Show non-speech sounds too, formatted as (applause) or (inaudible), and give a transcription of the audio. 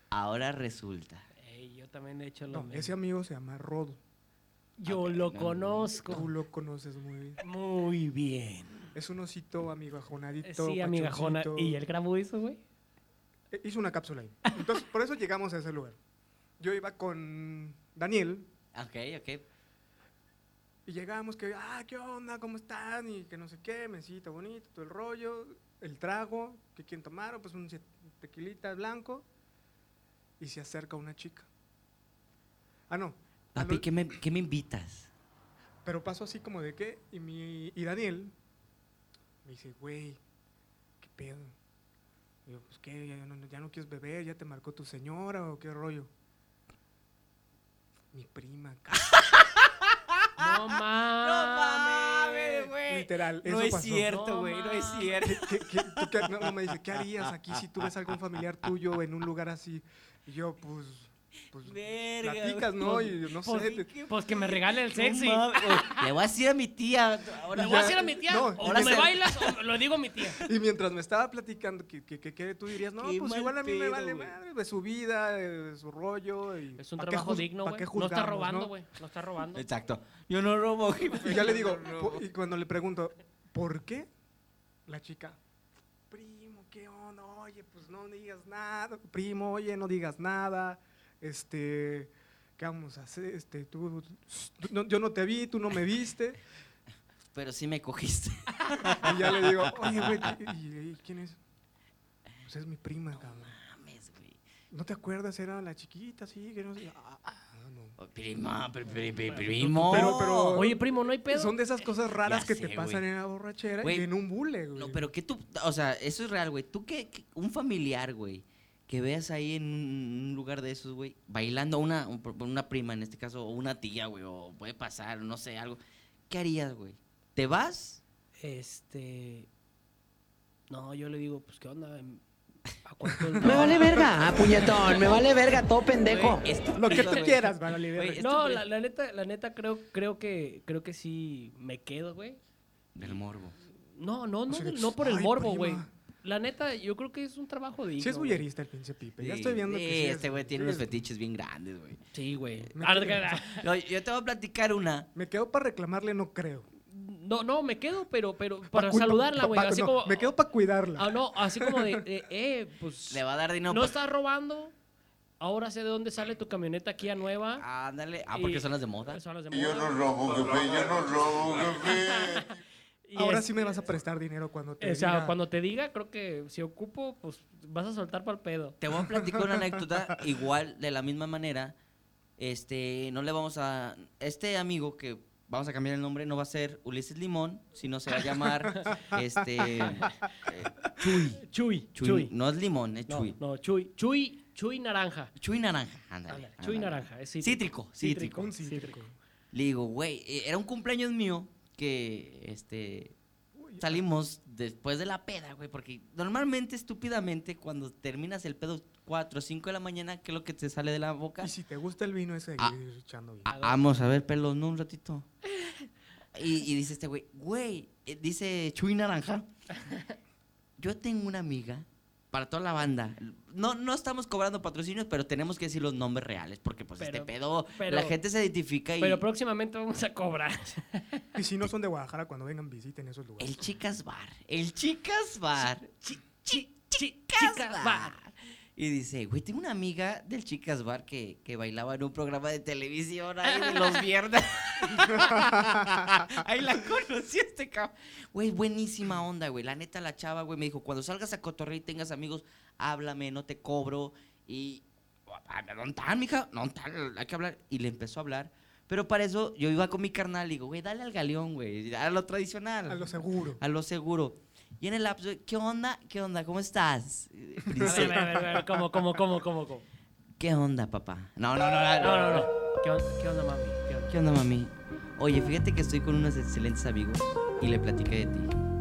Ahora resulta. Ey, yo también he hecho lo No, mismo. ese amigo se llama Rodo, Yo Ok, lo no, no, no. tú conozco. lo conoces muy bien. Muy bien. Es un osito amigajonadito. Eh, Sí, amiga Jona. pachoncito. ¿Y él grabó eso, güey? Eh, Hizo una cápsula ahí. Entonces, por eso llegamos a ese lugar. Yo iba con Daniel Ok, ok. y llegamos que, ah, ¿qué onda? ¿Cómo están? Y que no sé qué, mesita bonito, todo el rollo, el trago, que quieren tomar, pues un tequilita blanco. Y se acerca una chica. Ah, no. a Papi, lo- ¿qué me, qué me invitas? Pero pasó así como de qué. Y, mi, y Daniel me dice, güey, ¿qué pedo? Y yo, pues qué, ya no, ya no quieres beber, ya te marcó tu señora o qué rollo. Mi prima, Ah, cabrón. (laughs) No mames. güey. literal. No eso es pasó. cierto, No güey, no es mames. cierto. ¿Qué- qué- tú qué- no, no, me dice, ¿qué harías aquí si tú ves a algún familiar tuyo en un lugar así? Y yo, pues, pues Verga, platicas, güey. ¿no? Y yo, no sé. Pues, te- pues que me regale el No sexy. mames, güey. Le voy a decir a mi tía. Ahora Le voy a Ya, decir a mi tía, no, o ya me sé. bailas (laughs) o lo digo a mi tía. Y mientras me estaba platicando que, que, que- que tú dirías, no, Qué pues mal igual a mí me pedo, vale güey. madre de su vida, de, de su rollo. y Es un ¿pa' qué trabajo juz- digno, pa' güey. qué No está juzgamos, robando, güey. No está robando. Exacto. Yo no robo. güey. Y ya le (laughs) digo, po- y cuando le pregunto, ¿por qué? La chica, primo, ¿qué onda? Oye, pues no digas nada. Primo, oye, no digas nada. Este, ¿qué vamos a hacer? Este, tú, tú- no- yo no te vi, tú no me viste. Pero sí me cogiste. (laughs) Y ya le digo, oye, güey, ¿y, y- y quién es? Pues es mi prima, cabrón. Mames, güey. ¿No te acuerdas? Era la chiquita, sí, que no sé. Ah, ah, ah, no. Oh, Prima, pri- pri- pri- primo. Pero- pero- Oye, primo, no hay pedo. Son de esas cosas eh, raras Ya que sé, te pasan güey. en la borrachera Güey, y en un bule, güey. No, pero que tú, o sea, eso es real, güey. Tú que, que un familiar, güey, que veas ahí en un, un lugar de esos, güey, bailando a una, un- por- por una prima en este caso, o una tía, güey, o puede pasar, no sé, algo. ¿Qué harías, güey? ¿Te vas? Este. No, yo le digo, pues, ¿qué onda? Em, ¿A (laughs) cuánto el- Me vale verga, ah, puñetón. Me vale verga, todo pendejo. Güey, estúpido, Lo que tú güey. quieras, vale, Güey, verga. No, estúpido. la, la neta, la neta creo, creo que creo que sí me quedo, güey. Del morbo. No, no, no, sea, no por el ay, morbo, güey. prima. La neta, yo creo que es un trabajo digno. Sí es güey. bullerista el pinche Pipe. ya estoy viendo Sí, que sí es- este güey tiene sí unos es- fetiches bien grandes, güey. Sí, güey. Me Ah, quedo. No, yo te voy a platicar una. Me quedo para reclamarle, no creo. No, no, me quedo, pero, pero Pa' para cu- pa- saludarla, pa- güey. pa- Así no, como. Me quedo para cuidarla. Ah, no, así como (laughs) de, de, eh, pues. Le va a dar dinero. no pa- estás robando. Ahora sé de dónde sale tu camioneta aquí a nueva. Ándale. Ah, porque Y- son las de moda. Son las de Y Yo no moda. robo, jefe, yo no robo, jefe. Y Ahora es- sí me vas a prestar dinero cuando te O sea, diga- cuando te diga, creo que si ocupo, pues vas a soltar para (clears throat) el pedo. Te voy a platicar una anécdota igual, de la misma manera. Este, no le vamos a. Este amigo que vamos a cambiar el nombre, no va a ser Ulises Limón, sino se va a (laughs) llamar este eh, Chuy. Chuy. Chuy. No es limón, es No, Chuy. no, Chuy. Chuy, Chuy naranja. Chuy naranja, ándale. Ándale, Chuy ándale. naranja, es cítrico. cítrico. Cítrico, Un cítrico. cítrico. Le digo, güey, eh, era un cumpleaños mío que este salimos después de la peda, güey, porque normalmente estúpidamente cuando terminas el pedo 4 o 5 de la mañana, ¿qué es lo que te sale de la boca? Y si te gusta el vino, es seguir Ah. echando vino. Ah, vamos a ver pelos, ¿no? Un ratito. Y, y dice este güey, güey, eh, dice Chuy Naranja, yo tengo una amiga para toda la banda. No, no estamos cobrando patrocinios, pero tenemos que decir los nombres reales, porque pues este Pero- pedo, pero- la gente se identifica y Pero próximamente vamos a (laughs) cobrar. Y si no son de Guadalajara, cuando vengan, visiten esos lugares. el Chicas Bar, el Chicas Bar, chi- chi- Chicas, Bar. Chicas Bar. Y dice, güey, tengo una amiga del Chicas Bar que, que bailaba en un programa de televisión ahí de los viernes. Ahí la conocí este cabrón. Güey, buenísima onda, güey. La neta, la chava, güey, me dijo, cuando salgas a cotorrear y tengas amigos, háblame, no te cobro. Y, ¿dónde están, mija? No están, hay que hablar. Y le empezó a hablar. Pero para eso yo iba con mi carnal y digo, güey, dale al galeón, güey, a lo tradicional. A lo seguro. A lo seguro. Y en el lapso, ¿qué onda? ¿Qué onda? ¿Cómo (laughs) estás? Eh, A ver, príncipe. a ver, a ver, ¿cómo, cómo, cómo, cómo, cómo? ¿Qué onda, papá? No, no, no, no, No, no. no, no. ¿Qué, on- qué onda, mami? ¿Qué onda? ¿Qué onda, mami? Oye, fíjate que estoy con unos excelentes amigos y le platiqué de ti.